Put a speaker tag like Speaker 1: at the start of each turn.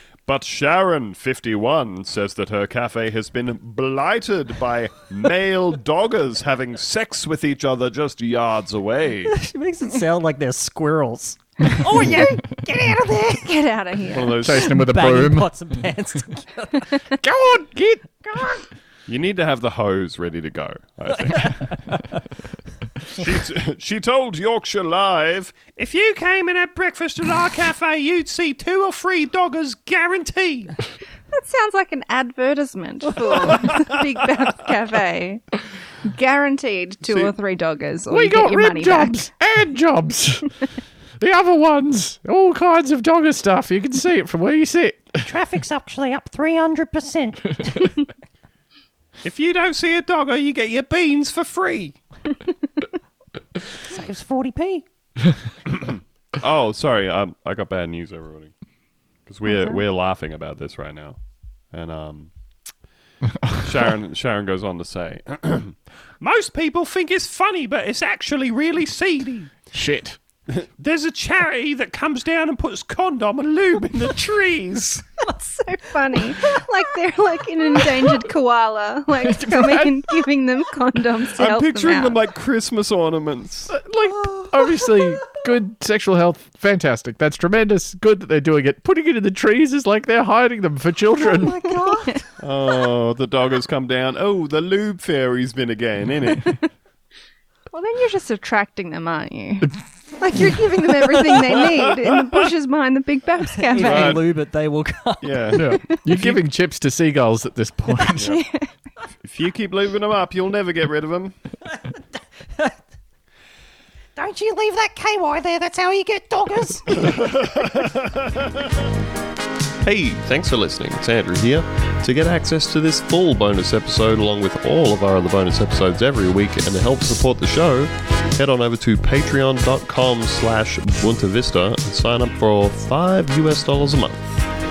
Speaker 1: But Sharon, 51, says that her cafe has been blighted by male doggers having sex with each other just yards away.
Speaker 2: She makes it sound like they're squirrels.
Speaker 3: Oh, yeah. Get out of there. Get out of
Speaker 1: One
Speaker 3: here.
Speaker 1: of those
Speaker 4: Chasing him with a
Speaker 2: Banging
Speaker 4: broom.
Speaker 2: pots and pans together.
Speaker 1: Go on, get go on. You need to have the hose ready to go. I think. she, t- she told Yorkshire Live, "If you came and had breakfast at our cafe, you'd see two or three doggers, guaranteed."
Speaker 3: That sounds like an advertisement for Big Bath Cafe. Guaranteed two
Speaker 1: See,
Speaker 3: or three doggers. Or
Speaker 4: We
Speaker 3: you get
Speaker 4: got
Speaker 3: your
Speaker 4: rib
Speaker 3: money
Speaker 4: jobs
Speaker 3: Back.
Speaker 4: and jobs. the other ones, all kinds of dogger stuff. You can see it from where you sit.
Speaker 2: Traffic's actually up 300%.
Speaker 1: If you don't see a dogger, you get your beans for free.
Speaker 2: Saves 40p.
Speaker 1: Oh, sorry, um, I got bad news, everybody, because we're we're laughing about this right now, and um, Sharon Sharon goes on to say, "Most people think it's funny, but it's actually really seedy."
Speaker 4: Shit.
Speaker 1: There's a charity that comes down and puts condom and lube in the trees.
Speaker 3: That's so funny. Like they're like an endangered koala, like coming and giving them condoms to help them, out.
Speaker 1: like Christmas ornaments.
Speaker 4: Uh, Like, obviously, good sexual health, fantastic. That's tremendous. Good that they're doing it. Putting it in the trees is like they're hiding them for children.
Speaker 1: Oh, the dog has come down. Oh, the lube fairy's been again, isn't it?
Speaker 3: Well, then you're just attracting them, aren't you? like you're giving them everything they need in the bushes behind the Big Babs
Speaker 2: If
Speaker 3: Cafe.
Speaker 2: you lube it, they will come.
Speaker 1: Yeah.
Speaker 4: Yeah. You're giving chips to seagulls at this point.
Speaker 1: If you keep lubing them up, you'll never get rid of them.
Speaker 2: Don't you leave that KY there. That's how you get doggers.
Speaker 1: Hey, thanks for listening. It's Andrew here. To get access to this full bonus episode, along with all of our other bonus episodes every week, and to help support the show, head on over to patreon.com slash Bunta Vista and sign up for five US dollars a month.